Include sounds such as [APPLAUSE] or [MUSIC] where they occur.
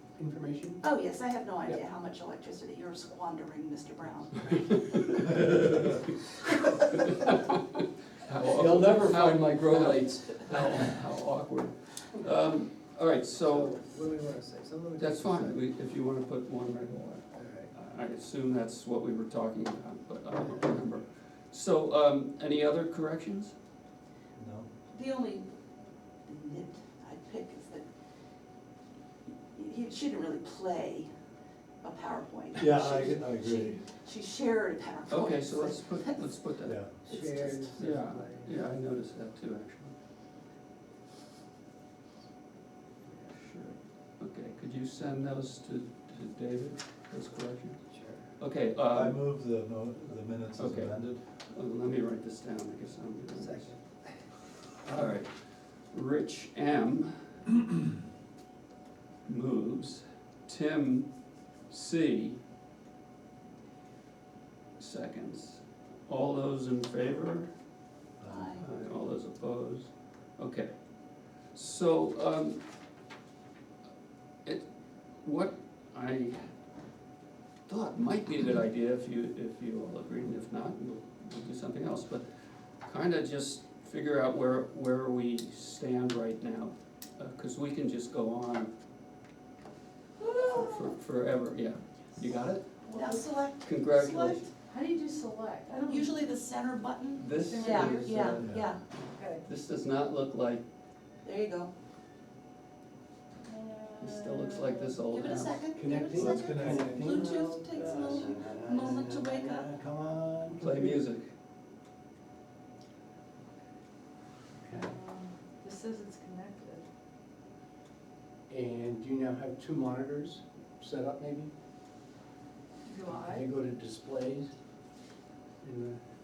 information? [LAUGHS] Oh, yes, I have no idea Yeah. how much electricity you're squandering, Mr. [LAUGHS] Brown. How aw- They'll never how- find my grow how- lights. How, how awkward. Um, all right, so What do we wanna say, some limitations? that's fine, we, if you wanna put one megawatt. All right, I assume that's what we were talking about, but I don't remember. So, um, any other corrections? No. The only nit I'd pick is that he, she didn't really play a PowerPoint. Yeah, I, I She- agree, She she shared a PowerPoint. Okay, so let's put, let's put yeah. that. It's shares. just- Yeah, yeah, I noticed that too, actually. Sure, okay, could you send those to, to David, those corrections? Sure. Okay, I um, move the mo, the minutes as Okay. amended. oh, let me write this down, I guess I'm. gonna- Second. All right, Rich M [CLEARS THROAT] moves, Tim C seconds. All those in favor? Aye. Aye, All those opposed? Okay. So, um, it, what I thought might be a good idea, if you, if you all agreed, and if not, we'll, we'll do something else, but kinda just figure out where, where we stand right now, Uh 'cause cause we can just go on for- for, forever, yeah. You got it? Now select, Congratulations. how do you do select? I don't usually the center button. This is, Yeah, yeah, uh, yeah, Okay. this does not look like, there you go. this still looks like this old Give it a house. second, give it a Connecting. Let's second. connect. Bluetooth takes a little moment to wake up. Come on. Play music. Okay. Um, This says it's connected. And you now have two monitors set up maybe? Do I? You go to displays in